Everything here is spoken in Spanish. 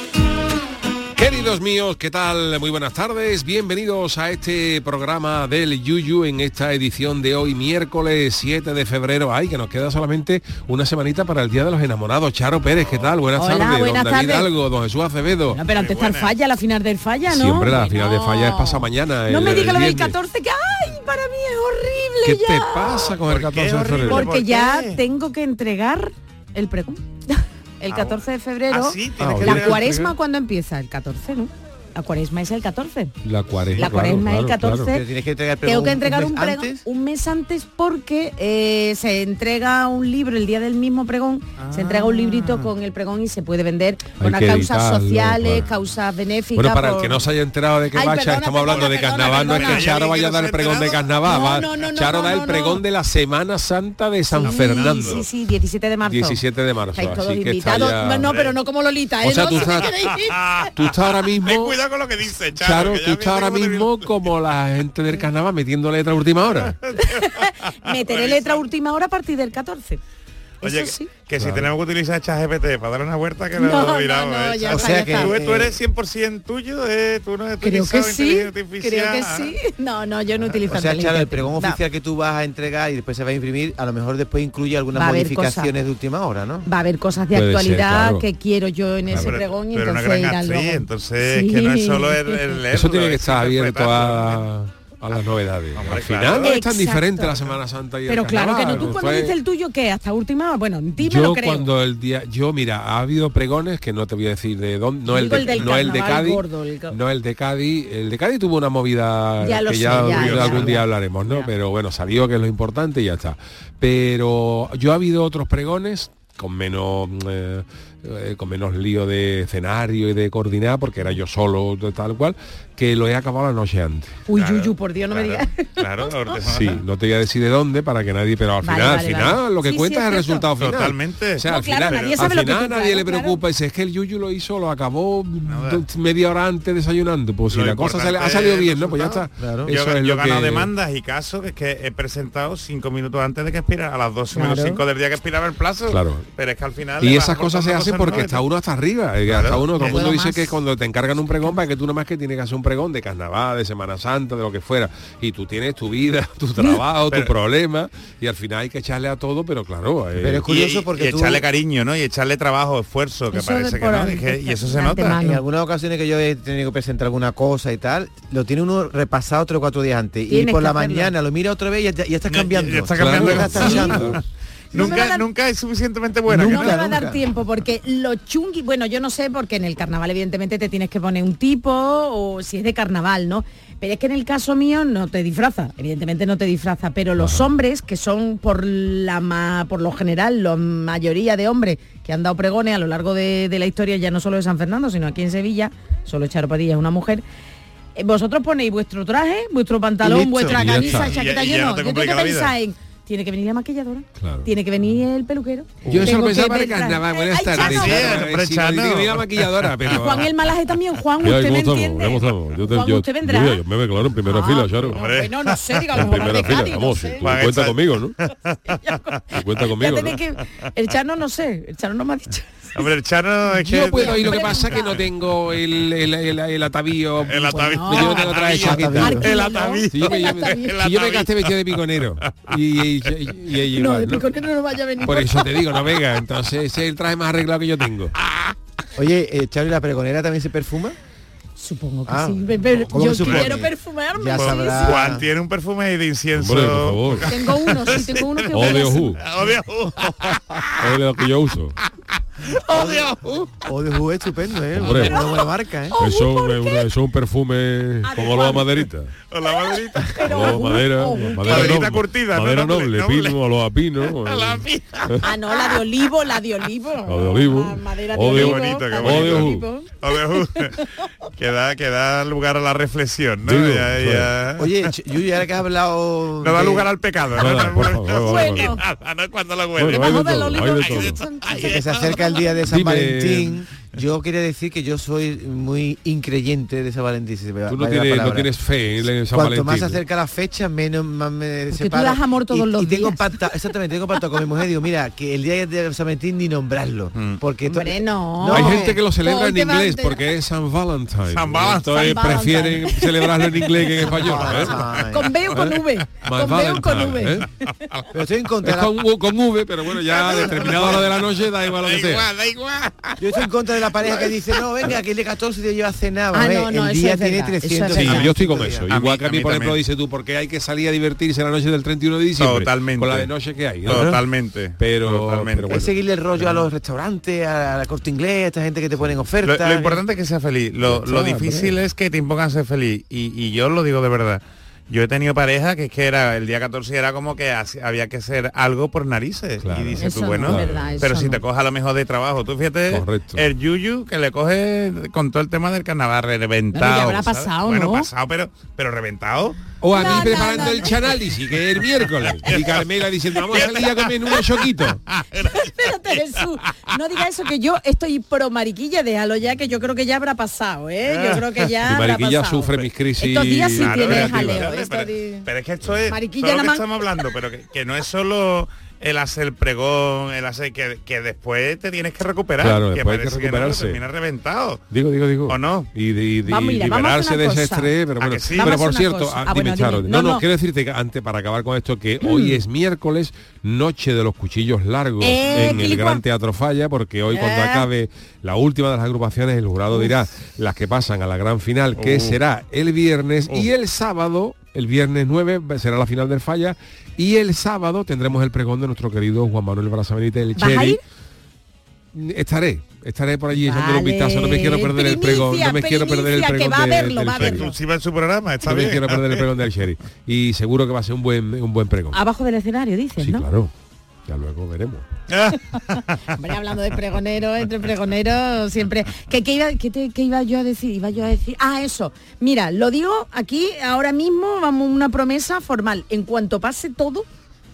Queridos míos, ¿qué tal? Muy buenas tardes. Bienvenidos a este programa del Yuyu en esta edición de hoy, miércoles 7 de febrero. Ay, que nos queda solamente una semanita para el Día de los Enamorados. Charo Pérez, ¿qué tal? Buenas Hola, tardes. buenas don David tardes. Algo, don Jesús Acevedo. No, pero antes está el falla, la final del falla, ¿no? Siempre la final de falla es pasa mañana. No el- me digas lo del viernes. 14, que ay, para mí es horrible ¿Qué ya. te pasa con el 14 de febrero? Porque ya tengo que entregar el pregón. El 14 de febrero. ah, sí, tienes que la cuaresma cuando empieza, el 14, ¿no? La cuaresma es el 14. La cuaresma. La cuaresma es el claro, claro. 14. Pero tienes que entregar Tengo que entregar un pregón antes. un mes antes porque eh, se entrega un libro el día del mismo pregón, se entrega un librito con el pregón y se puede vender con que causas editarlo, sociales, claro. causas benéficas. Bueno, para el que no se haya enterado de qué Ay, va, perdona, estamos hablando de perdona, carnaval, no es perdona. que Charo vaya a dar el pregón de carnaval, No, va- no, no, no, Charo da el pregón de la Semana Santa de San Sí, Fernando. Sí, sí, 17 de marzo. 17 de marzo, así que está ya- No, pero no como Lolita, ¿eh? O sea, queréis ir. Tú estás ahora mismo... Cuidado con lo que dice, Charo. Charo, que tú estás ahora mismo como la gente del carnaval metiendo letra a última hora. Meteré letra a última hora a partir del 14. Oye, Eso sí. que si tenemos que utilizar ChatGPT para darle una vuelta que No, lo miramos. no, eh, ya está, ya está. tú, tú Eh, eres 100% tuyo, eh, tú no has Creo que utilizado sí, creo que sí. No, no, yo no utilizo O sea, Charo, el pregón No. oficial que tú vas a entregar y después se va a imprimir, a lo mejor después incluye algunas modificaciones de última hora, ¿no? Va a haber cosas de Puede ser, actualidad claro. que quiero yo en ese Pero- pregón y pero una entonces actriz, entonces que no es solo el, el leerlo, Eso tiene que es estar abierto a, a las novedades. Hombre, Al final claro. no es tan Exacto. diferente la Semana Santa y el Pero claro que no, tú cuando fue- dices el tuyo, ¿qué? ¿Hasta última hora? Bueno, en ti me lo Yo creo. cuando el día, yo mira, ha habido pregones que no te voy a decir de dónde, no el de, el del no el de Cádiz, gordo, el go- no el de Cádiz, el de Cádiz tuvo una movida Ya lo que sé, ya, ya, ya, algún ya. día hablaremos, ¿no? Pero bueno, salió que es lo importante y ya está. Pero yo ha habido otros pregones con menos eh, eh, con menos lío de escenario y de coordinar porque era yo solo tal cual que lo he acabado la noche antes Uy, yuyu, por Dios, no me digas. Claro, Sí, no te voy a decir de dónde para que nadie, pero al Vale, final, vale, al final vale. lo que Sí, cuenta sí, es el resultado final. Totalmente. O sea, No, al claro, final, nadie al final tú- nadie claro, le claro. preocupa, dice, es que el Yuyu lo hizo, lo acabó media hora antes desayunando. Pues si Lo la cosa sale- ha salido bien, ¿no? Pues ya está. Eso yo, es yo ganado que- demandas y casos que es que he presentado cinco minutos antes de que expira, a las 12 menos Claro. 5 del día que expiraba el plazo. Claro. Pero es que al final... Y esas cosas se hacen porque está uno hasta arriba. eh, Claro. Hasta uno, todo el mundo dice más. que cuando te encargan un pregón para que tú nada más que tienes que hacer un pregón de carnaval, de Semana Santa, de lo que fuera. Y tú tienes tu vida, tu trabajo, tu problema. Y al final hay que echarle a todo, pero claro. eh, Pero es curioso y, porque y tú- echarle cariño, ¿no? Y echarle trabajo, esfuerzo, que Eso parece que no. y, que- y eso se nota. En algunas ocasiones que yo he tenido que presentar alguna cosa y tal, lo tiene uno repasado tres o cuatro días antes. y por la hacerlo. mañana lo mira otra vez y ya, ya está cambiando. ya está Claro, cambiando. Ya está sí. No nunca, dar- nunca es suficientemente buena. no que me no. va a dar nunca. tiempo porque lo chungui, bueno, yo no sé porque en el carnaval evidentemente te tienes que poner un tipo o si es de carnaval, ¿no? Pero es que en el caso mío no te disfraza, evidentemente no te disfraza, pero los hombres que son por la ma- por lo general la mayoría de hombres que han dado pregones a lo largo de, de la historia ya no solo de San Fernando, sino aquí en Sevilla, solo Charo Padilla es una mujer. eh, Vosotros ponéis vuestro traje, vuestro pantalón, vuestra camisa, chaqueta, yo no no. Yo tengo que pensar en tiene que venir la maquilladora, Claro. tiene que venir el peluquero. Yo eso lo pensaba que para carnaval. Buenas tardes. Mira, maquilladora, pero... Y Juan el malaje también, Juan, usted ¿cómo me entiende. Yo te- Juan, yo- usted vendrá. yo- yo me ve, claro, en primera Ah, fila, Charo. Bueno, no sé, digo, En primera fila, Cádiz, no vamos, sé. tú cuenta conmigo, ¿no? Tú cuenta conmigo, ¿no? que... El Chano no sé, el Chano no me ha dicho. Hombre, el Chano es que... Yo puedo ir, lo que pasa es que no tengo el, el, el, el atavío. El atavío. Yo no tengo traje chaqueta. El atavío. Si yo me, El yo- atavío. si yo me gasté vestido de piconero y, y, y- y- No, igual, de ¿no? piconero no vaya a venir. Por eso te digo, no venga, entonces ese es el traje más arreglado que yo tengo. Oye, eh, Charo, ¿y la pregonera también se perfuma? Supongo que Ah, sí. Be- be- ¿cómo yo supone? quiero perfumarme. Ya sí, sabrá. sí. Juan tiene un perfume ahí de incienso. Hombre, por favor. Tengo uno, sí, tengo uno que O de. Oh, Dios. Es lo que yo uso. Oh, Dios. O de jugo estupendo, ¿eh? Hombre. Una buena marca, ¿eh? Oh, Eso, es un- eso es un perfume con olor a maderita. O la maderita. Olor a madera, madera Maderita noble, curtida, ¿no? madera Noble, noble, noble. pino, olor a pino. La eh, pija. Ah, no, la de olivo, la de olivo. O de olivo. La madera de olivo. bonito, qué la bonito. ojú. O de ojú. que, da, que da lugar a la reflexión, ¿no? Digo, Ya- ya- Oye, Yuyu, ahora que has hablado... no da lugar al pecado, bueno. es cuando lo Bueno, huele. hay de Debajo del todo, olivo. hay de Ay, todo. de que se acerca el día de San Dime- Valentín. Yo quería decir que yo soy muy increyente de San Valentín. si Tú no tienes, no tienes fe en San Cuanto más Valentín. se acerca la fecha, menos más me Porque tú separo. das amor todos y, los y tengo días. pacta- exactamente, tengo pacto con mi mujer. Digo, mira, que el día de San Valentín ni nombrarlo. Porque to- Hombre, no. No, Hay gente que lo celebra en inglés porque es San Valentine. San Valentine. Entonces San Valentine. prefieren celebrarlo en inglés que en español. ¿eh? Con B o con ¿Eh? V. My Con B o con V. ¿eh? Pero estoy en contra. Es de la- con, U- con V, pero bueno, ya a determinada hora de la noche da igual lo Da que sea. igual, da igual. Yo estoy en contra de la pareja que dice, no, venga, que el día 14 yo llevo a cenar. Ah, no, no, el día es tiene verdad, eso es 300 Sí, verdad. yo estoy con eso. A Igual mí- que a a mí, por ejemplo, dice tú, porque hay que salir a divertirse la noche del 31 de diciembre. Totalmente. Con la de noche que hay. ¿no? Totalmente. Pero, Totalmente. pero bueno. Es seguirle el rollo a los restaurantes, a la corte inglés, a esta gente que te ponen ofertas. lo importante es que sea feliz. Lo, difícil es que te impongan ser feliz. Y, y yo lo digo de verdad. Yo he tenido pareja que es que era el día 14 era como que había que hacer algo por narices. Claro. Y dices tú, no bueno, verdad, pero si no. te coges a lo mejor de trabajo, tú fíjate Correcto. el yuyu que le coge con todo el tema del carnaval reventado. Bueno, ya habrá pasado, Bueno, ¿no? pasado, pero, pero reventado. O a mí No, preparando no, el chanálisis, que es el miércoles. Y Carmela diciendo, vamos a salir a comer unos choquitos. Espérate, Jesús. No diga eso que yo estoy pro mariquilla, déjalo ya que yo creo que ya habrá pasado, ¿eh? Yo creo que ya mariquilla sufre mis crisis. Estos días sí Claro, tiene pero- jaleo. pero- es que esto es Mariquilla nada más. estamos hablando, pero que, que no es solo el hacer pregón, el hacer que, que después te tienes que recuperar. Claro, que después hay que no, recuperarse. terminas reventado. Digo, digo, digo. ¿O no? Y, de, y Vamos, y mira, vamos a liberarse de ese estrés, pero ¿A bueno. que sí? Pero por cierto, ah, Ah, dime, bueno, Charo. dime. No, No, quiero decirte que antes, para acabar con esto, que hoy es miércoles, noche de los cuchillos largos Eh, en el. Gran Teatro Falla, porque hoy cuando Eh. acabe la última de las agrupaciones, el jurado dirá las que pasan a la gran final, que será el viernes, y el sábado, el viernes 9, será la final del Falla, y el sábado tendremos el pregón de nuestro querido Juan Manuel Braza Benítez, el ¿Vas a Cheri. Estaré, estaré por allí echándole un Vale. vistazo, no me quiero perder el pregón, no me Primicia, quiero perder el primicia, que pregón va a verlo, del va a Cheri. verlo. En su programa, está No me bien. quiero perder el pregón del Sherry. Y seguro que va a ser un buen un buen pregón. Abajo del escenario, dices, sí, ¿no? claro. Ya luego veremos. Hombre, hablando de pregonero, entre pregoneros siempre. ¿Qué, qué iba, qué te- qué iba yo a decir? Iba yo a decir. Ah, eso. Mira, lo digo aquí ahora mismo, vamos una promesa formal. En cuanto pase todo,